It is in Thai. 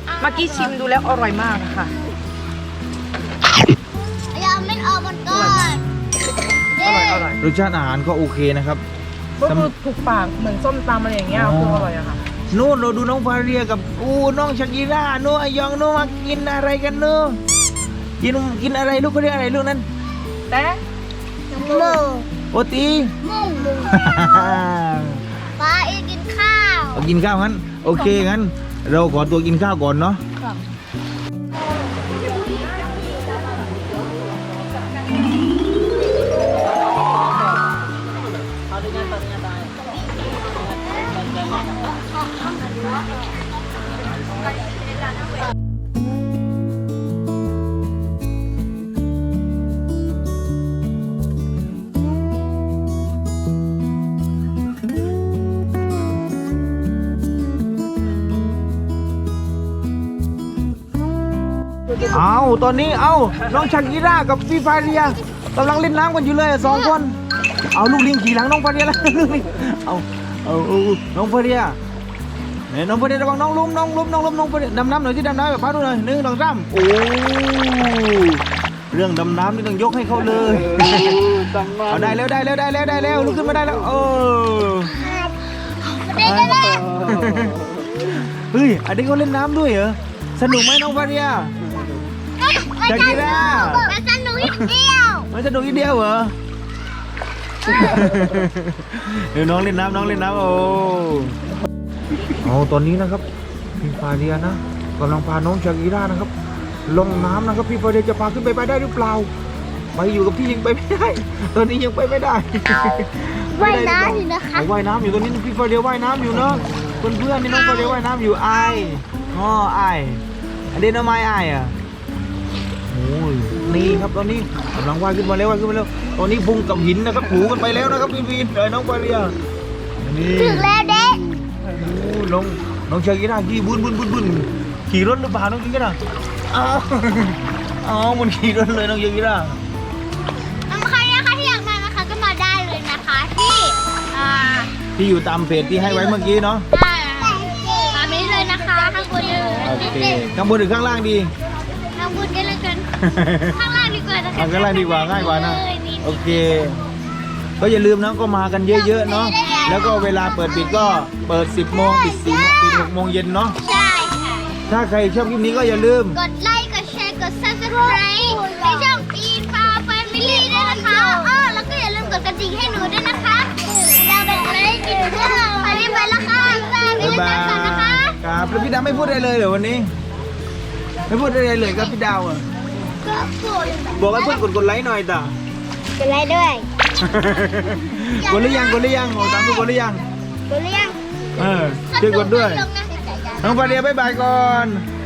เมื่อกี้ชิมดูแล้วอร่อยมากค่ะ อย่าเม็ดออกบนก้อนอร่อยอร่อยรสชาติอาหารก็โอเคนะครับ ก็คือถูกปากเหมือนส้มตำอะไรอย่างเงี้ยอ๋อ คืออร่อยอะค่ะ นู่นเราดูน้องฟาเรียกับอู้น้องชากิร่านู่นอายองนู่นมากินอะไรกันนู่นกินกินอะไรลูกเขาเรียกอะไรลูกนั้น แต่มุง โอตีมุงมุงป้าอีกกินข้าว เอากินข้าวงั้น โอเคงั้น เราขอตัวกินข้าวก่อนเนาะ เอาตอนนี้เอาน้องชากิร่ากับพี่ฟาเรียกำลังเล่นน้ำกันอยู่เลยสองคน เอาลูกลิงขี่หลังน้องฟาเรียแล้วลูกลิงเอาเอาเอาน้องฟาเรียเนี่ยน้องฟาเรียระวังน้องล้มน้องล้มน้องล้มน้องฟาเรียดำน้ำหน่อยที่ดำน้ำแบบพาดูหน่อยหนึ่งสองสามโอ้เรื่องดำน้ำนี่ต้องยกให้เขาเลยเอาได้แล้วได้แล้วได้แล้วได้แล้วลุกขึ้นมาได้แล้วเออเด็กกันเลยเฮ้ยอันนี้เขาเล่นน้ำด้วยเหรอสนุกไหมน้องฟาเรีย ชากิร่าแต่สนุกนิดเดียวมันสนุกอีกเดียวเหรอเดี๋ยวน้องเล่นน้ำน้องเล่นน้ำโอ้เอาตอนนี้นะครับพี่ฟาเดียนะกำลังพาน้องชากิร่านะครับ ลงน้ำนะครับ พี่ฟาเดียจะพาขึ้นไปไปได้หรือเปล่า ไปอยู่กับที่ยังไปไม่ได้ ตอนนี้ยังไปไม่ได้ว่ายน้ำอยู่นะคะว่ายน้ำอยู่ตอนนี้พี่ฟาเดียว่ายน้ำอยู่เนาะเพื่อนๆนี่น้องฟาเดียว่ายน้ำอยู่ไออ๋อไออันนี้น้องไม้ไออะ ยนี่ครับตอนนี้กำลังว่ายขึ้นมาแล้วว่ายขึ้นมาแล้วตอนนี้พุงกับหินนะครับถูกันไปแล้วนะครับพี่พีนเดี๋ยวน้องฟาเรียนี่ถึงแล้วเด็กโอ้น้องน้องเชอร์กีฬาขี่บุญบุญบุญบุญขี่รถหรือเปล่าน้องเชอร์กีฬาอ้าวอ้าวมันขี่รถเลยน้องเชอร์กีฬาน้ำใครนะคะที่อยากมานะคะก็มาได้เลยนะคะที่อ่าที่อยู่ตามเพจที่ให้ไว้เมื่อกี้เนาะได้ตามนี้เลยนะคะข้างบนเลยโอเคข้างบนหรือข้างล่างดี ข้างล่างดีกว่านะคะเอาข้างล่างดีกว่าง่ายกว่านะเลยนี่ โอเค ก็อย่าลืมนะก็มากันเยอะๆเนาะแล้วก็เวลาเปิดปิดก็เปิด 10โมงปิด4โมงปิด6โมงเย็นเนาะใช่ค่ะ ถ้าใครชอบคลิปนี้ก็อย่าลืม กดไลค์ กดแชร์ กด subscribe ในช่องอีฟาแฟมิลี่ด้วยนะคะอ้อแล้วก็อย่าลืมกดกระดิ่งให้หนูด้วยนะคะเราแบบไลค์กินเพื่อนไปรีบไปแล้วค่ะบ๊ายบายบ๊ายบายก่อนนะคะ ครับแล้วพี่ดาวไม่พูดอะไรเลยเหรอวันนี้ ไม่พูดอะไรเลยครับพี่ดาวอะ ก็พูดบอกให้เพื่อนกดกดไลค์หน่อยตา กดไลค์ด้วยกดหรือยังกดหรือยังโอ้ตามทุกกดหรือยัง กดหรือยัง เออช่วยกดด้วยน้องฟาเดียบ๊ายบายก่อน